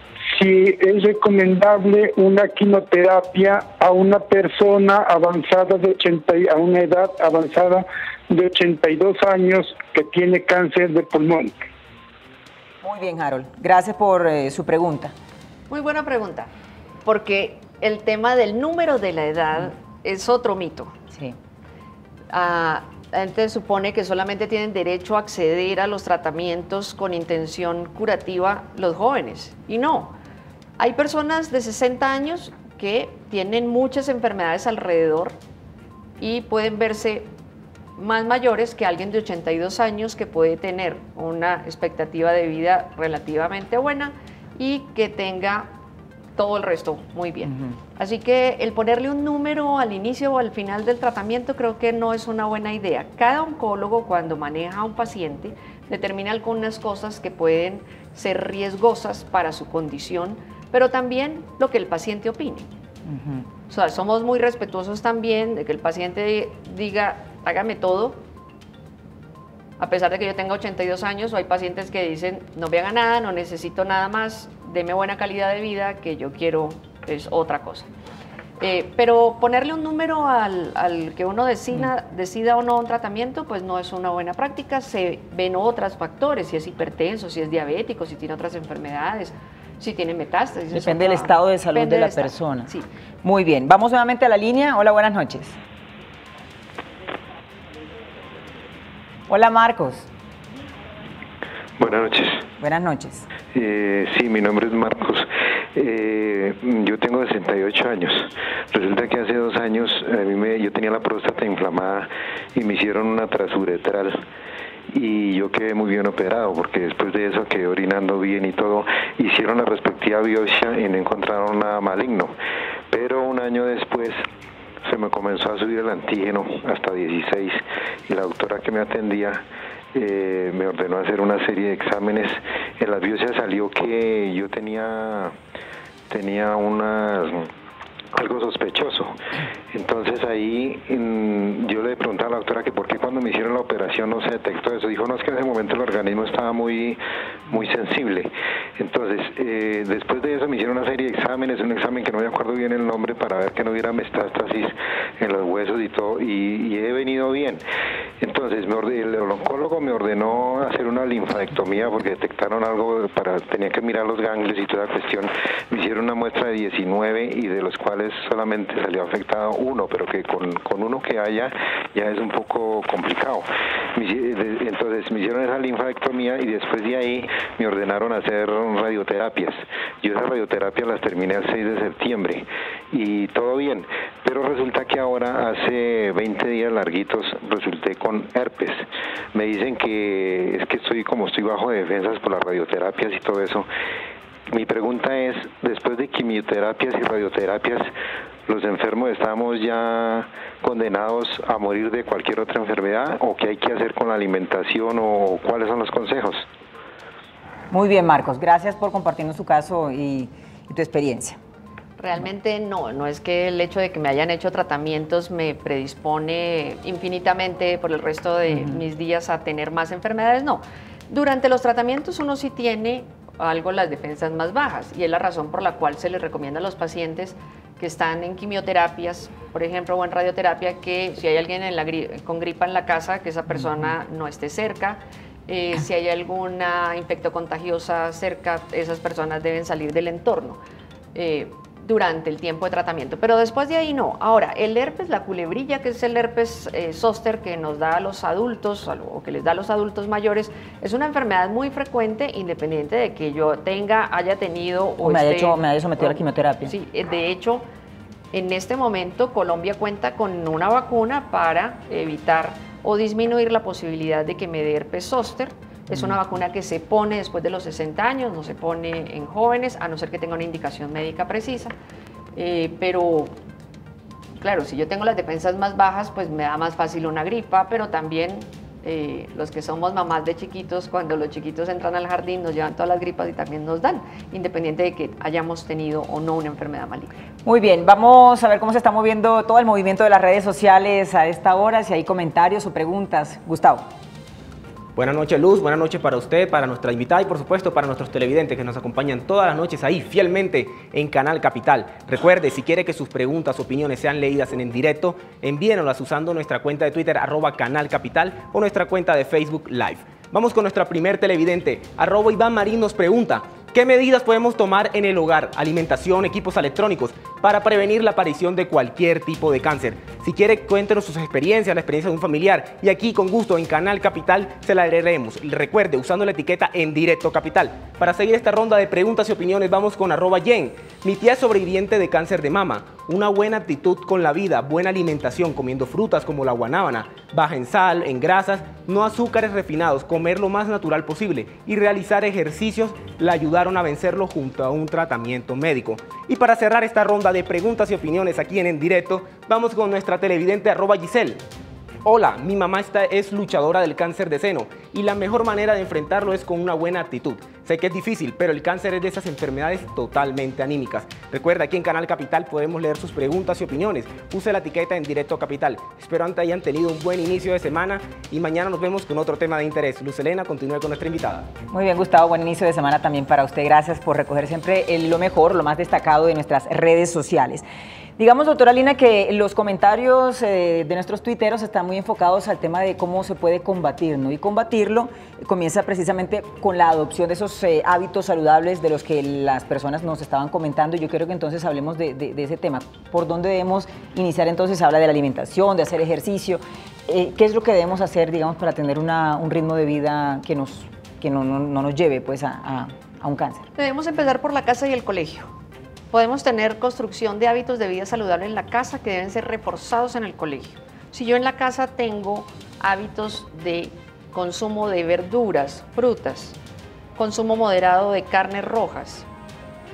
si es recomendable una quimioterapia a una persona avanzada de 80, y- a una edad avanzada de 82 años que tiene cáncer de pulmón. Muy bien, Harold. Gracias por eh, su pregunta. Muy buena pregunta, porque el tema del número de la edad es otro mito. Sí. Ah, la gente supone que solamente tienen derecho a acceder a los tratamientos con intención curativa los jóvenes, y no. Hay personas de 60 años que tienen muchas enfermedades alrededor y pueden verse más mayores que alguien de 82 años que puede tener una expectativa de vida relativamente buena y que tenga todo el resto muy bien. Así que el ponerle un número al inicio o al final del tratamiento creo que no es una buena idea. Cada oncólogo cuando maneja a un paciente determina algunas cosas que pueden ser riesgosas para su condición, pero también lo que el paciente opine. O sea, somos muy respetuosos también de que el paciente diga, hágame todo, a pesar de que yo tenga 82 años, o hay pacientes que dicen, no me haga nada, no necesito nada más, deme buena calidad de vida, que yo quiero es otra cosa. Eh, pero ponerle un número al, al que uno decida, decida o no un tratamiento, pues no es una buena práctica. Se ven otros factores, si es hipertenso, si es diabético, si tiene otras enfermedades, si tiene metástasis. Depende del estado de salud depende de la persona. Sí. Muy bien. Vamos nuevamente a la línea. Hola, buenas noches. Hola, Marcos. Buenas noches. Buenas noches. Eh, sí, mi nombre es Marcos. Eh, yo tengo 68 años. Resulta que hace dos años a mí me, yo tenía la próstata inflamada y me hicieron una trasuretral y yo quedé muy bien operado porque después de eso quedé orinando bien y todo. Hicieron la respectiva biopsia y no encontraron nada maligno. Pero un año después se me comenzó a subir el antígeno hasta 16 y la doctora que me atendía eh, me ordenó hacer una serie de exámenes. En las biopsias salió que yo tenía tenía unas algo sospechoso. Entonces ahí mm, yo le pregunté a la doctora que por qué cuando me hicieron la operación no se detectó eso. Dijo, no, es que en ese momento el organismo estaba muy, muy sensible. Entonces, eh, después de eso me hicieron una serie de exámenes, un examen que no me acuerdo bien el nombre para ver que no hubiera metástasis en los huesos y todo, y, he venido bien. Entonces, me el oncólogo me ordenó hacer una linfadectomía porque detectaron algo, para tenía que mirar los ganglios y toda la cuestión. Me hicieron una muestra de 19 y de los cuales solamente salió afectado uno, pero que con, con uno que haya ya es un poco complicado. Entonces me hicieron esa linfadectomía y después de ahí me ordenaron hacer radioterapias. Yo esas radioterapias las terminé el 6 de septiembre y todo bien, pero resulta que ahora hace 20 días larguitos resulté con herpes. Me dicen que es que estoy como estoy bajo de defensas por las radioterapias y todo eso. Mi pregunta es, después de quimioterapias y radioterapias, ¿los enfermos estamos ya condenados a morir de cualquier otra enfermedad o qué hay que hacer con la alimentación o cuáles son los consejos? Muy bien, Marcos. Gracias por compartirnos tu caso y, y tu experiencia. Realmente no, no es que el hecho de que me hayan hecho tratamientos me predispone infinitamente por el resto de mis días a tener más enfermedades, no. Durante los tratamientos uno sí tiene algo las defensas más bajas y es la razón por la cual se les recomienda a los pacientes que están en quimioterapias, por ejemplo, o en radioterapia, que si hay alguien en la gri- con gripa en la casa, que esa persona no esté cerca. Eh, si hay alguna infecto contagiosa cerca, esas personas deben salir del entorno. Eh, durante el tiempo de tratamiento. Pero después de ahí no. Ahora, el herpes, la culebrilla, que es el herpes eh, zóster que nos da a los adultos o que les da a los adultos mayores, es una enfermedad muy frecuente independiente de que yo tenga, haya tenido o, me, haya hecho, me haya sometido a la quimioterapia. Sí, eh, de hecho, en este momento Colombia cuenta con una vacuna para evitar o disminuir la posibilidad de que me dé herpes zóster es una vacuna que se pone después de los 60 años, no se pone en jóvenes, a no ser que tenga una indicación médica precisa. Eh, pero, claro, si yo tengo las defensas más bajas, pues me da más fácil una gripa, pero también eh, los que somos mamás de chiquitos, cuando los chiquitos entran al jardín, nos llevan todas las gripas y también nos dan, independiente de que hayamos tenido o no una enfermedad maligna. Muy bien, vamos a ver cómo se está moviendo todo el movimiento de las redes sociales a esta hora, si hay comentarios o preguntas. Gustavo. Buenas noches Luz, buenas noches para usted, para nuestra invitada y por supuesto para nuestros televidentes que nos acompañan todas las noches ahí fielmente en Canal Capital. Recuerde, si quiere que sus preguntas opiniones sean leídas en el directo, envíenlas usando nuestra cuenta de Twitter arroba Canal Capital o nuestra cuenta de Facebook Live. Vamos con nuestra primer televidente, arroba Iván Marín nos pregunta, ¿Qué medidas podemos tomar en el hogar, alimentación, equipos electrónicos, para prevenir la aparición de cualquier tipo de cáncer? Si quiere, cuéntenos sus experiencias, la experiencia de un familiar, y aquí con gusto en Canal Capital se la leeremos. Recuerde, usando la etiqueta en directo capital. Para seguir esta ronda de preguntas y opiniones, vamos con arroba Yen. Mi tía es sobreviviente de cáncer de mama. Una buena actitud con la vida, buena alimentación, comiendo frutas como la guanábana, baja en sal, en grasas, no azúcares refinados, comer lo más natural posible y realizar ejercicios la a vencerlo junto a un tratamiento médico. Y para cerrar esta ronda de preguntas y opiniones aquí en En Directo, vamos con nuestra televidente arroba Giselle. Hola, mi mamá es luchadora del cáncer de seno y la mejor manera de enfrentarlo es con una buena actitud. Sé que es difícil, pero el cáncer es de esas enfermedades totalmente anímicas. Recuerda, aquí en Canal Capital podemos leer sus preguntas y opiniones. Use la etiqueta en directo Capital. Espero que hayan tenido un buen inicio de semana y mañana nos vemos con otro tema de interés. Luz Elena, continúe con nuestra invitada. Muy bien, Gustavo, buen inicio de semana también para usted. Gracias por recoger siempre lo mejor, lo más destacado de nuestras redes sociales. Digamos, doctora Lina, que los comentarios eh, de nuestros tuiteros están muy enfocados al tema de cómo se puede combatir, ¿no? Y combatirlo comienza precisamente con la adopción de esos eh, hábitos saludables de los que las personas nos estaban comentando. Yo quiero que entonces hablemos de, ese tema. ¿Por dónde debemos iniciar entonces? Habla de la alimentación, de hacer ejercicio. Eh, ¿Qué es lo que debemos hacer, digamos, para tener un ritmo de vida que, nos, que no, nos lleve pues, a un cáncer? Debemos empezar por la casa y el colegio Podemos tener construcción de hábitos de vida saludable en la casa que deben ser reforzados en el colegio. Si yo en la casa tengo hábitos de consumo de verduras, frutas, consumo moderado de carnes rojas